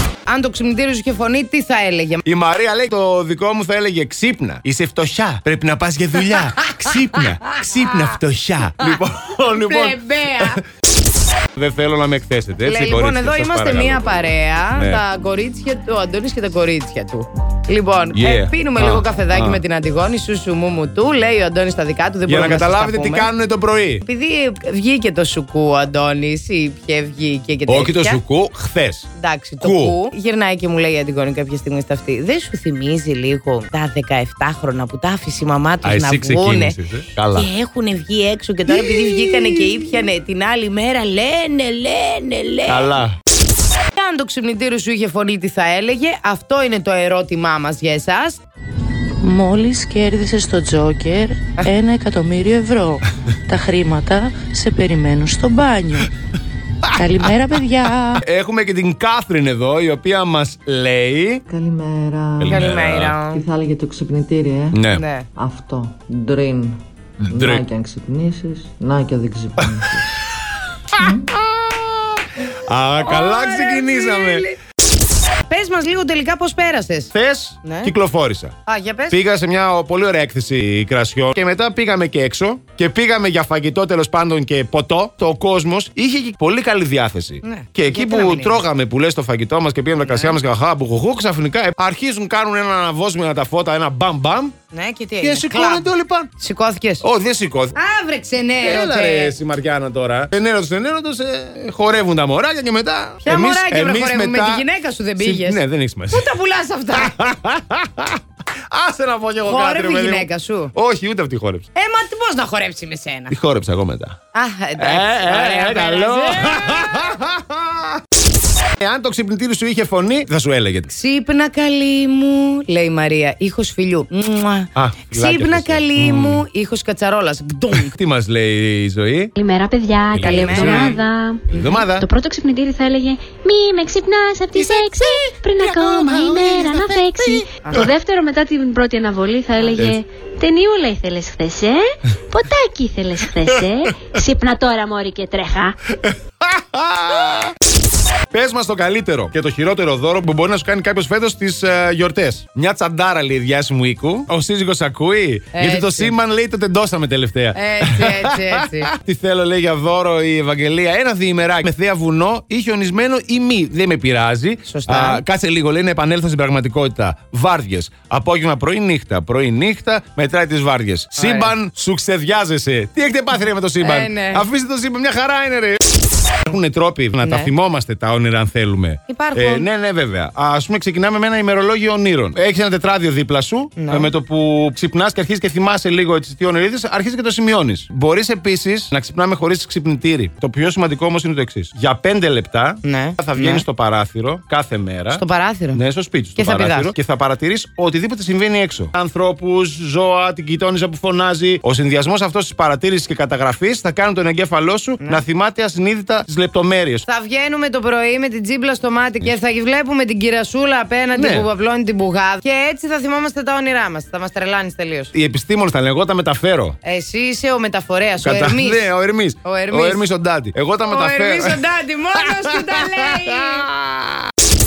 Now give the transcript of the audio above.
Αν το ξυπνητήριο σου είχε φωνή, τι θα έλεγε. Η Μαρία λέει το δικό μου θα έλεγε ξύπνα. Είσαι φτωχιά. Πρέπει να πα για δουλειά. ξύπνα. Ξύπνα φτωχιά. λοιπόν, λοιπόν. Πλεμπέα. Δεν θέλω να με εκθέσετε. Έτσι, Λέει, λοιπόν, κορίτσια, εδώ σας είμαστε παρακαλώ. μία παρέα. Ναι. Τα κορίτσια του, ο Αντώνη και τα κορίτσια του. Λοιπόν, Yeah. ε, πίνουμε Α, λίγο καφεδάκι α. με την Αντιγόνη, σου σου μου μου του. Λέει ο Αντώνη τα δικά του, δεν Για να μπορούμε σας τα καταλάβετε τι πούμε. κάνουν το πρωί. Επειδή βγήκε το σουκού ο Αντώνη, ή πια βγήκε και τέτοια. Όχι το σουκού, χθε. Εντάξει, το Κου. κου. Γυρνάει και μου λέει η Αντιγόνη κάποια στιγμή στα αυτή. Δεν σου θυμίζει λίγο τα 17χρονα που τα άφησε η μαμά του Α, να εσύ βγούνε. ξεκίνησε. Καλά. Και έχουν βγει έξω και τώρα επειδή βγήκανε και ήπιανε την άλλη μέρα, λένε, λένε, λένε. Καλά. Αν το ξυπνητήριο σου είχε φωνή, τι θα έλεγε. Αυτό είναι το ερώτημά μα για εσά. Μόλις κέρδισε στο Τζόκερ ένα εκατομμύριο ευρώ. Τα χρήματα σε περιμένουν στο μπάνιο. Καλημέρα παιδιά! Έχουμε και την Κάθριν εδώ, η οποία μα λέει. Καλημέρα. Τι θα έλεγε το ξυπνητήρι, ε. Ναι. Ναι. Αυτό. Dream. Dream. Να και αν ξυπνήσει, να και δεν ξυπνήσει. Α, καλά Ωραία, ξεκινήσαμε. φίλοι. Πε μα λίγο τελικά πώ πέρασε. Χθε Ναι. κυκλοφόρησα. Α, για πε. Πήγα σε μια πολύ ωραία έκθεση κρασιών και μετά πήγαμε και έξω και πήγαμε για φαγητό τέλο πάντων και ποτό. Το κόσμο είχε και πολύ καλή διάθεση. Ναι. Και εκεί Γιατί να μην που είναι. Ναι. τρώγαμε που λε το φαγητό μα και πήγαμε τα κρασιά μα και χαχά μπουχουχού, ξαφνικά ε, αρχίζουν κάνουν ένα αναβόσμιο τα φώτα, ένα μπαμ μπαμ Ναι, και τι έγινε. και σηκώνονται όλοι πάνω. Σηκώθηκε. Ω, δεν σηκώθηκε. Αύρε ξενέρωτε. Έλα ρε εσύ Μαριάννα τώρα. Ενέρωτος ενέρωτος ε, χορεύουν τα μωράκια και μετά... Ποια μωράκια, βρε, χορεύουν, με τη γυναίκα σου δεν Συ- πήγες. Ναι, δεν έχει σημασία. Πού τα πουλά αυτά. Άσε να πω κι εγώ κάτι. Χόρευε ρε η παιδί μου. γυναίκα σου? Όχι, ούτε αυτή χόρεψε. ε, μα τι πώ να χορέψει με σένα. Τη χόρεψα εγώ μετά. Α, Ε, εντάξει. ε, ωραία, ε, καλό. πέρασε. Εάν το ξυπνητήρι σου είχε φωνή, θα σου έλεγε. Ξύπνα καλή μου, λέει η Μαρία. ήχος φιλιού. Μουα. Α, Ξύπνα φιλάκια, καλή μου, ήχος κατσαρόλας. Μπτουμ. Τι μα λέει η ζωή. Καλημέρα, παιδιά. Καλή Καλημέρα. εβδομάδα. Εβδομάδα. Το πρώτο ξυπνητήρι θα έλεγε Μη με ξυπνά από τι 6 πριν ακόμα η μέρα να φέξει. Το δεύτερο μετά την πρώτη αναβολή θα έλεγε Ταινιούλα ήθελε χθε, ε. Ποτάκι ήθελε χθε, ε. Ξύπνα τώρα, Μόρι και τρέχα. Πε μα το καλύτερο και το χειρότερο δώρο που μπορεί να σου κάνει κάποιο φέτο στι ε, γιορτέ. Μια τσαντάρα λέει διάσημου οίκου. Ο σύζυγο ακούει. Γιατί το Έτσι. σήμαν λέει το τεντώσαμε τελευταία. Έτσι, έτσι, έτσι. Τι θέλω, λέει για δώρο η Ευαγγελία. Ένα διημεράκι με θέα βουνό ή χιονισμένο ή μη. Δεν με πειράζει. Σωστά. κάτσε λίγο, λέει να επανέλθω στην πραγματικότητα. Βάρδιε. Απόγευμα πρωί-νύχτα. Πρωί-νύχτα μετράει τι βάρδιε. Σύμπαν, σου ξεδιάζεσαι. Τι έχετε πάθει ρε με το σύμπαν. Ε, ναι. Αφήστε το σύμπαν, μια χαρά είναι ρε. Υπάρχουν τρόποι να τα Ναι. θυμόμαστε τα όνειρα, αν θέλουμε. Υπάρχουν. Ε, ναι, ναι, βέβαια. Α ας πούμε, ξεκινάμε με ένα ημερολόγιο ονείρων. Έχει ένα τετράδιο δίπλα σου. Ναι. ε, Με το που ξυπνά και αρχίζει και θυμάσαι λίγο έτσι, τι όνειρο είδες, αρχίζει και το σημειώνει. Μπορεί επίση να ξυπνάμε χωρί ξυπνητήρι. Το πιο σημαντικό όμω είναι το εξή. Για πέντε λεπτά Ναι. θα βγαίνει Ναι. στο παράθυρο κάθε μέρα. Στο παράθυρο. Ναι, στο σπίτι σου. Και στο θα παράθυρο. πηδάς. Και θα παρατηρεί οτιδήποτε συμβαίνει έξω. Ανθρώπου, ζώα, την κοιτώνιζα που φωνάζει. Ο συνδυασμό αυτό τη παρατήρηση και καταγραφή θα κάνει τον εγκέφαλό σου Ναι. να θυμάται ασυνείδητα τι λεπτομέρειε. Θα βγαίνουμε το πρωί με την τσίμπλα στο μάτι και θα βλέπουμε την κυρασούλα απέναντι Ναι. που παπλώνει την μπουγάδα. Και έτσι θα θυμόμαστε τα όνειρά μα. Θα μα τρελάνει τελείω. Οι επιστήμονε τα λένε, εγώ τα μεταφέρω. Ε, Εσύ είσαι ο μεταφορέα, ο Κατά- Ερμή. Ναι, ο Ερμή. Ο Ερμής. ο Ντάντι. Εγώ τα Ο μεταφέρω. Ερμή ο Ντάντι, μόνο του τα λέει.